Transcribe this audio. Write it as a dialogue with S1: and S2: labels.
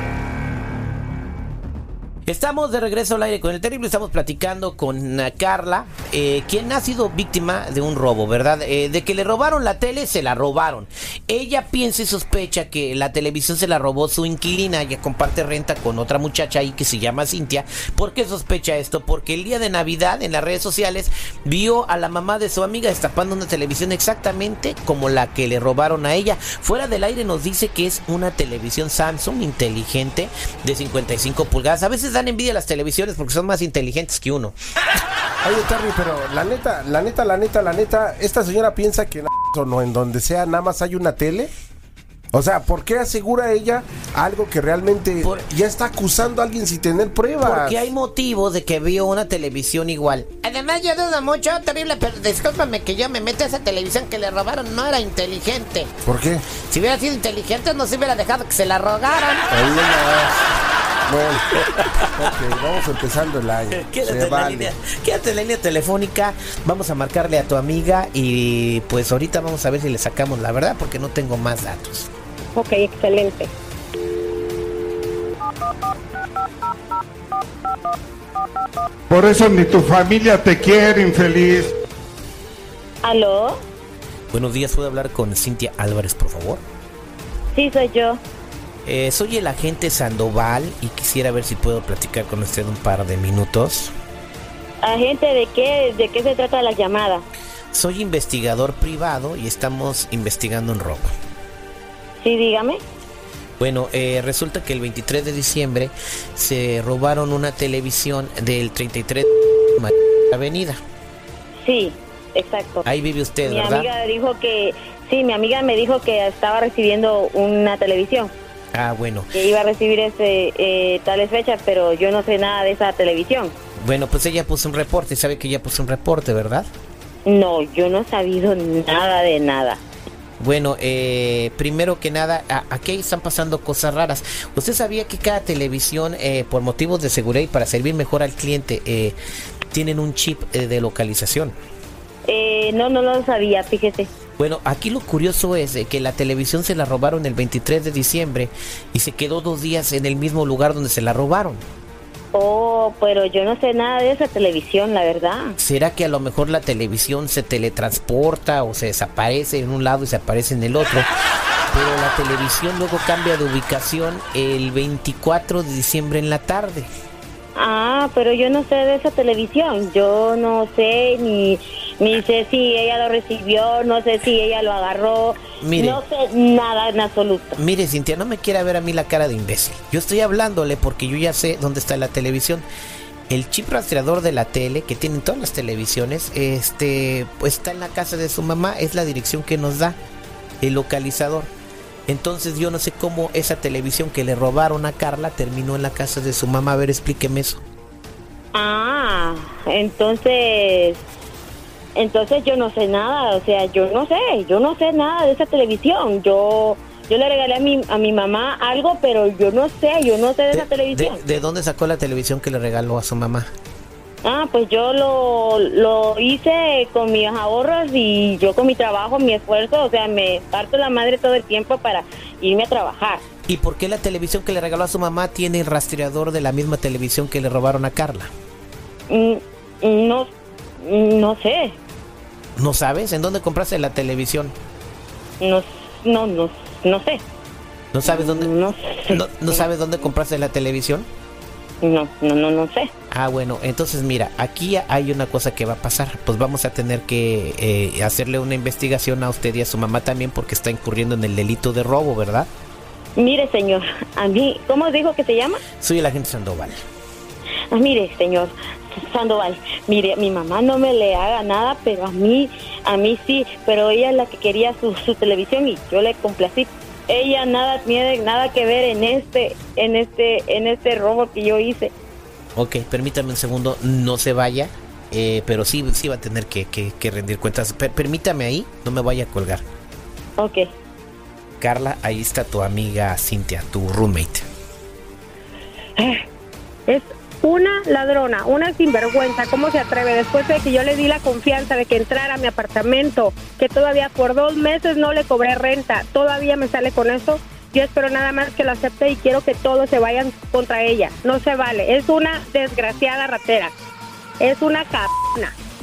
S1: Estamos de regreso al aire con el terrible. Estamos platicando con eh, Carla, eh, quien ha sido víctima de un robo, ¿verdad? Eh, de que le robaron la tele, se la robaron. Ella piensa y sospecha que la televisión se la robó su inquilina. Ella comparte renta con otra muchacha ahí que se llama Cintia. ¿Por qué sospecha esto? Porque el día de Navidad en las redes sociales vio a la mamá de su amiga destapando una televisión exactamente como la que le robaron a ella. Fuera del aire nos dice que es una televisión Samsung inteligente de 55 pulgadas. A veces dan envidia a las televisiones porque son más inteligentes que uno.
S2: Oye, Terry, pero la neta, la neta, la neta, la neta, esta señora piensa que en la o no, en donde sea, nada más hay una tele. O sea, ¿por qué asegura ella algo que realmente
S1: Por-
S2: ya está acusando a alguien sin tener pruebas?
S1: Porque hay motivos de que vio una televisión igual. Además, yo dudo mucho, terrible, pero discúlpame que yo me meta a esa televisión que le robaron, no era inteligente.
S2: ¿Por qué?
S1: Si hubiera sido inteligente, no se hubiera dejado que se la rogaran.
S2: Ahí nomás. Bueno, ok, vamos empezando el año.
S1: Quédate,
S2: Se
S1: en la
S2: vale.
S1: línea, quédate en la línea telefónica, vamos a marcarle a tu amiga y pues ahorita vamos a ver si le sacamos la verdad porque no tengo más datos.
S3: Ok, excelente.
S4: Por eso ni tu familia te quiere, infeliz.
S3: ¿Aló?
S1: Buenos días, ¿puedo hablar con Cintia Álvarez, por favor?
S3: Sí, soy yo.
S1: Eh, soy el agente Sandoval y quisiera ver si puedo platicar con usted un par de minutos.
S3: ¿Agente de qué? ¿De qué se trata la llamada?
S1: Soy investigador privado y estamos investigando un robo.
S3: Sí, dígame.
S1: Bueno, eh, resulta que el 23 de diciembre se robaron una televisión del 33 de Avenida.
S3: Sí, exacto.
S1: Ahí vive usted,
S3: mi
S1: ¿verdad?
S3: amiga dijo que... Sí, mi amiga me dijo que estaba recibiendo una televisión,
S1: Ah, bueno.
S3: que iba a recibir ese, eh, tales fechas, pero yo no sé nada de esa televisión.
S1: Bueno, pues ella puso un reporte. Sabe que ella puso un reporte, ¿verdad?
S3: No, yo no he sabido nada de nada.
S1: Bueno, eh, primero que nada, a- aquí están pasando cosas raras. ¿Usted sabía que cada televisión, eh, por motivos de seguridad y para servir mejor al cliente, eh, tienen un chip eh, de localización?
S3: Eh, no, no lo sabía, fíjese.
S1: Bueno, aquí lo curioso es eh, que la televisión se la robaron el 23 de diciembre y se quedó dos días en el mismo lugar donde se la robaron.
S3: Oh, pero yo no sé nada de esa televisión, la verdad.
S1: ¿Será que a lo mejor la televisión se teletransporta o se desaparece en un lado y se aparece en el otro? Pero la televisión luego cambia de ubicación el 24 de diciembre en la tarde.
S3: Ah, pero yo no sé de esa televisión. Yo no sé ni ni sé si ella lo recibió, no sé si ella lo agarró.
S1: Mire.
S3: No sé nada en absoluto.
S1: Mire, Cintia, no me quiera ver a mí la cara de imbécil. Yo estoy hablándole porque yo ya sé dónde está la televisión. El chip rastreador de la tele que tienen todas las televisiones, este, pues está en la casa de su mamá, es la dirección que nos da el localizador. Entonces yo no sé cómo esa televisión que le robaron a Carla terminó en la casa de su mamá. A ver, explíqueme eso.
S3: Ah, entonces entonces yo no sé nada, o sea, yo no sé, yo no sé nada de esa televisión. Yo yo le regalé a mi a mi mamá algo, pero yo no sé, yo no sé de, esa televisión.
S1: de- de dónde sacó la televisión que le regaló a su mamá?
S3: Ah, pues yo lo, lo hice con mis ahorros y yo con mi trabajo, mi esfuerzo, o sea, me parto la madre todo el tiempo para irme a trabajar.
S1: ¿Y por qué la televisión que le regaló a su mamá tiene el rastreador de la misma televisión que le robaron a Carla?
S3: Mm, No, no sé,
S1: ¿No sabes? ¿En dónde compraste la televisión?
S3: no, no, no, no sé.
S1: ¿No sabes dónde?
S3: No sé.
S1: ¿No, no sabes dónde compraste la televisión?
S3: No, no, no, no sé.
S1: Ah, bueno, entonces mira, aquí hay una cosa que va a pasar. Pues vamos a tener que eh, hacerle una investigación a usted y a su mamá también porque está incurriendo en el delito de robo, ¿verdad?
S3: Mire, señor, a mí, ¿cómo dijo que se llama?
S1: Soy el agente Sandoval.
S3: Ah, mire, señor Sandoval, mire, mi mamá no me le haga nada, pero a mí, a mí sí, pero ella es la que quería su, su televisión y yo le complací. Ella nada tiene nada que ver en este, en este, en este robo que yo hice.
S1: Ok, permítame un segundo, no se vaya, eh, pero sí, sí va a tener que, que- que rendir cuentas. Per- permítame ahí, no me vaya a colgar.
S3: Ok.
S1: Carla, ahí está tu amiga Cintia, tu roommate.
S3: Es
S5: una ladrona, una sinvergüenza, ¿cómo se atreve? Después de que yo le di la confianza de que entrara a mi apartamento, que todavía por dos meses no le cobré renta, todavía me sale con eso. Yo espero Pues, nada más que lo acepte y quiero que todos se vayan contra ella. No se vale. Es una desgraciada ratera. Es una capona.